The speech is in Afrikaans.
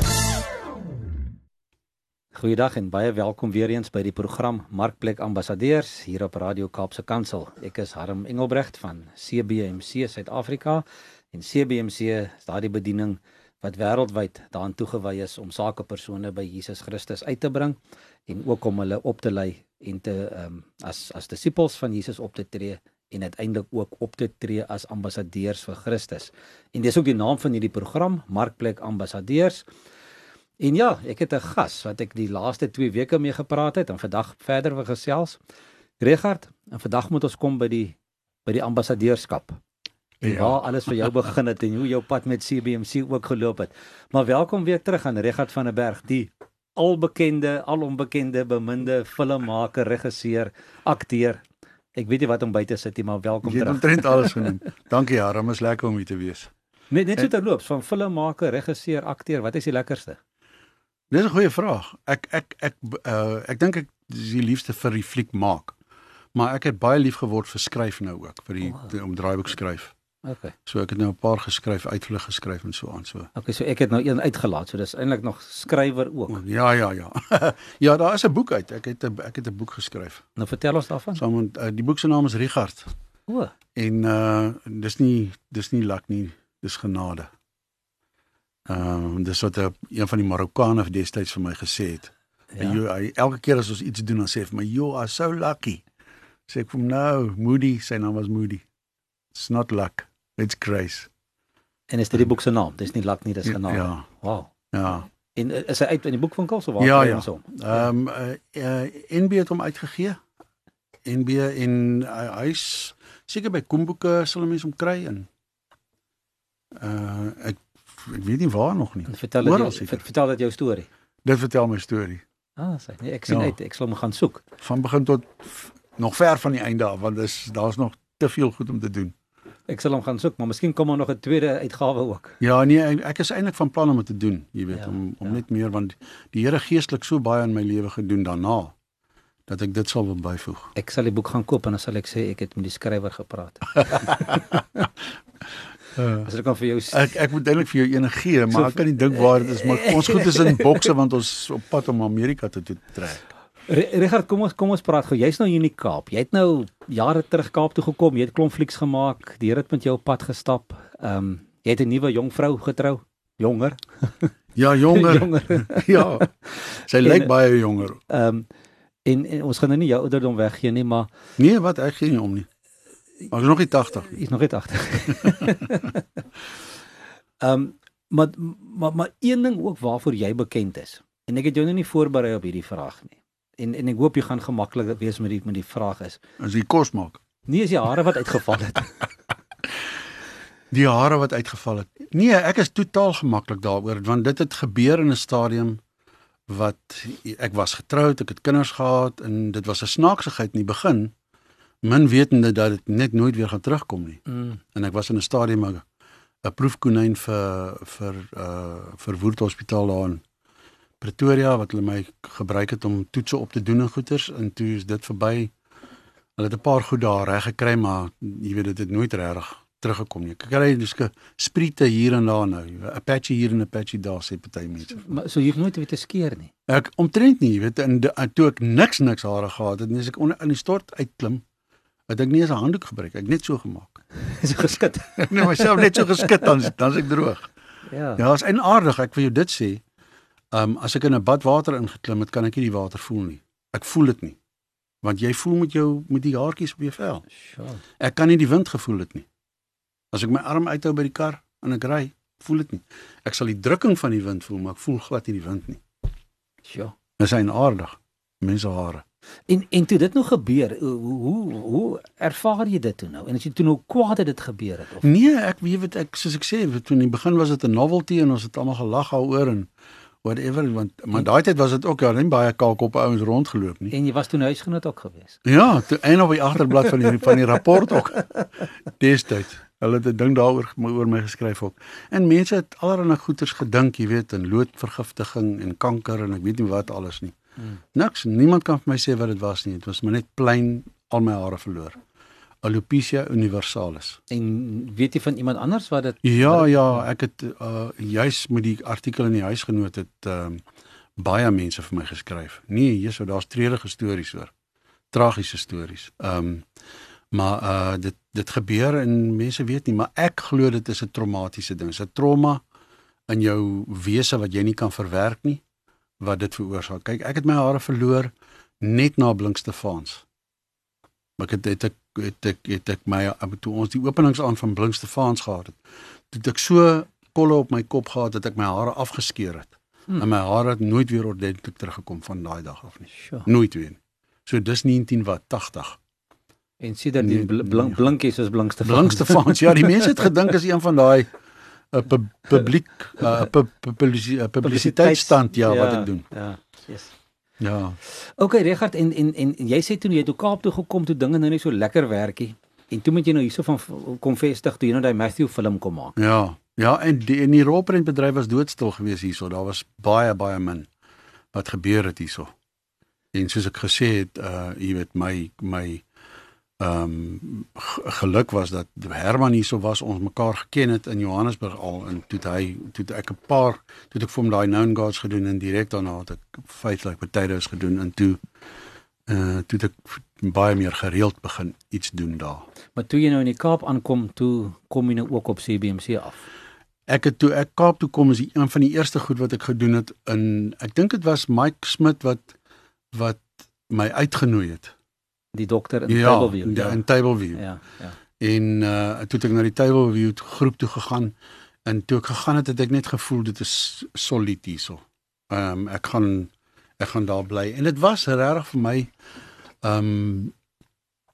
Goeiedag en baie welkom weer eens by die program Markplek Ambassadeurs hier op Radio Kaapse Kansel. Ek is Harm Engelbrecht van CBMC Suid-Afrika en CBMC is daardie bediening wat wêreldwyd daaraan toegewy is om sakepersone by Jesus Christus uit te bring en ook om hulle op te lei en te ehm um, as as disippels van Jesus op te tree en uiteindelik ook op te tree as ambassadeurs vir Christus. En dis ook die naam van hierdie program, Markplek Ambassadeurs. En ja, ek het 'n gas wat ek die laaste 2 weke mee gepraat het en vandag verder wil gesels. Regard, en vandag moet ons kom by die by die ambassadeurskap en ja. waar alles vir jou begin het en hoe jou pad met CBMC ook geloop het. Maar welkom weer terug aan Regard van der Berg, die albekende, alonbekende, beminde filmmaker, regisseur, akteur. Ek weet nie wat om by te sit nie, maar welkom terug. Jy het omtrent alles genoem. Dankie Harm, is lekker om hier te wees. Net net so terloop van filmmaker, regisseur, akteur, wat is die lekkerste? Dis 'n goeie vraag. Ek ek ek uh, ek dink ek is die liefste vir die fliek maak. Maar ek het baie lief geword vir skryf nou ook, vir die, oh. om draaiboek skryf. Okay. So ek het nou 'n paar geskryf, uitvlug geskryf en so aan so. Okay, so ek het nou een uitgelaat. So dis eintlik nog skrywer ook. Ja, ja, ja. ja, daar is 'n boek uit. Ek het 'n ek het 'n boek geskryf. Nou vertel ons daarvan. So met uh, die boek se naam is Richard. O. En uh dis nie dis nie lak nie, dis genade. Ehm uh, dis wat 'n een van die Marokkane destyds vir my gesê het. Ja. Jy hy elke keer as ons iets doen dan sê hy vir my, "You are so lucky." Sê ek vir hom, "No, Moody, sy naam was Moody." It's not luck. It's grace. En is dit die boek se naam? Dis nie lak nie, dis genade. Ja. Wow. Ja. En eh, is hy uit in die boekwinkels of waar ja, ja. ons hom? Ehm uh, uh, NB het hom uitgegee. NB in uh, huis seker by Komboeke sal mense hom kry in. Uh ek ek weet nie waar nog nie. En vertel dit jou, vertel dit jou storie. Dit vertel my storie. Ah, sê nee, ek sien ja. uit, ek sal hom gaan soek. Van begin tot nog ver van die einde af want dis daar's nog te veel goed om te doen. Ek sal hom gaan soek, maar miskien kom daar nog 'n tweede uitgawe ook. Ja, nee, ek is eintlik van plan om dit te doen, jy weet, ja, om om ja. net meer want die Here geestelik so baie in my lewe gedoen daarna dat ek dit sal wil byvoeg. Ek sal die boek gaan koop en dan sal ek sê ek het met die skrywer gepraat. Uh, As ek kan vir jou ek ek moet eintlik vir jou ene gee, maar so, ek kan nie dink waar dit is, maar ons goed is in bokse want ons op pad om Amerika toe te trek. Richard, kom ons kom ons praat gou. Jy's nou hier in die Kaap. Jy het nou jare terug Kaap toe gekom. Jy het klomp flieks gemaak. Die Here het met jou op pad gestap. Ehm um, jy het 'n nuwe jong vrou getrou. Jonger. ja, jonger. jonger. ja. Sy lyk baie jonger. Ehm um, en, en ons gaan nou nie jou ouderdom weggee nie, maar Nee, wat ek gee nie om nie. Maar ek is nog nie 80. Ek is nog nie 80. Ehm um, maar maar maar een ding ook waarvoor jy bekend is. En ek het jou nou nie voorberei op hierdie vraag nie en en ek hoop jy gaan gemaklik wees met die met die vraag is. As jy kos maak. Nee, is die hare wat uitgeval het. die hare wat uitgeval het. Nee, ek is totaal gemaklik daaroor want dit het gebeur in 'n stadium wat ek was getroud, ek het kinders gehad en dit was 'n snaaksigheid in die begin. Min wetende dat dit net nooit weer gaan terugkom nie. Mm. En ek was in 'n stadium 'n proefkonyn vir vir uh vir Woord Hospitaal daar in Pretoria wat hulle my gebruik het om toetse op te doen en goeters en toe is dit verby. Hulle het 'n paar goed daar reg gekry, maar jy weet dit het nooit regtig teruggekom nie. Ek kry dus spriete hier en daar nou. 'n Patchy hier en 'n patchy daar sê party mense. Maar so jy het nooit weer te skeer nie. Ek omtrent nie, jy weet en, en toe ek niks niks hare gehad het, nes ek onder in die stort uitklim, het ek nie eens 'n handdoek gebruik. Ek net so gemaak. so geskit. nee, myself net so geskit dan dan's ek droog. Ja. Ja, is eienaardig. Ek wil jou dit sê. Ehm um, as ek in 'n bad water ingeklim het, kan ek nie die water voel nie. Ek voel dit nie. Want jy voel met jou met die haartjies op jou vel. Sure. Ek kan nie die wind gevoel dit nie. As ek my arm uithou by die kar en ek ry, voel dit nie. Ek sal die drukking van die wind voel, maar ek voel glad nie die wind nie. Sjoe. Dit is aardig. Mense hare. En en toe dit nou gebeur, hoe hoe hoe ervaar jy dit toe nou? En as jy toe nou kwaad het dit gebeur het of? Nee, ek weet ek soos ek sê, toe in die begin was dit 'n novelty en ons het almal gelag daaroor en whatever want maar daai tyd was dit ook ja nie baie kalkop ouens rondgeloop nie. En jy was toe huisgenoot ook geweest. Ja, toe en op die agterblad van die van die rapport ook. Destyds. Hulle het 'n ding daaroor oor my geskryf ook. En mense het allerlei goeters gedink, jy weet, en loodvergiftiging en kanker en ek weet nie wat alles nie. Hmm. Niks, niemand kan vir my sê wat dit was nie. Dit was maar net plain al my hare verloor. Alopecia universalis. En weet jy van iemand anders wat dit Ja, wat ja, ek het uh juis met die artikel in die huisgenoot het ehm um, baie mense vir my geskryf. Nee, hier sou daar's treurige stories hoor. Tragiese stories. Ehm um, maar uh dit dit gebeur en mense weet nie, maar ek glo dit is 'n traumatiese ding. Dit 'n trauma in jou wese wat jy nie kan verwerk nie wat dit veroorsaak. Kyk, ek het my hare verloor net na Blinkstefans. Maar ek het het ek het ek het ek my toe ons die openings aan van Blinkstefans gehad het. Toe het ek so kolle op my kop gehad dat ek my hare afgeskeur het. Hmm. En my hare het nooit weer ordentlik teruggekom van daai dag af nie. Sure. Nooit weer nie. So dis 19 wat 80. En sien dat die Nee, bl nee. blink blinkies is blinkste Blinkstefans. Ja, die mense het gedink as een van daai 'n pu publiek 'n publisi- 'n publisiteitsstand ja, wat ek doen. Ja. Yes. Ja. Okay, Regard en en en jy sê toe jy toe Kaap toe gekom toe dinge nou nie so lekker werkie. En toe moet jy nou hierso van kom vestig toe jy nou daai Matthew film kom maak. Ja. Ja, en die en die rolprentbedryf was doodstil geweest hierso. Daar was baie baie min wat gebeur het hierso. En soos ek gesê het, uh jy weet my my ehm um, geluk was dat Herman hierso was, ons mekaar geken het in Johannesburg al en toe het hy toe het ek 'n paar toe het ek vir hom daai known guards gedoen en direk daarna het ek feitelik potatoes gedoen en toe uh toe het ek baie meer gereeld begin iets doen daar. Maar toe jy nou in die Kaap aankom, toe kom jy nou ook op CBC af. Ek het toe ek Kaap toe kom is die een van die eerste goed wat ek gedoen het in ek dink dit was Mike Smit wat wat my uitgenooi het. Die dokter in ja, Tableview. Ja, in Tableview. Ja, ja. En uh toe ek na die Tableview groep toe gegaan en toe ek gegaan het het ek net gevoel dit is solid hierso. Ehm um, ek gaan ek gaan daar bly en dit was regtig vir my ehm um,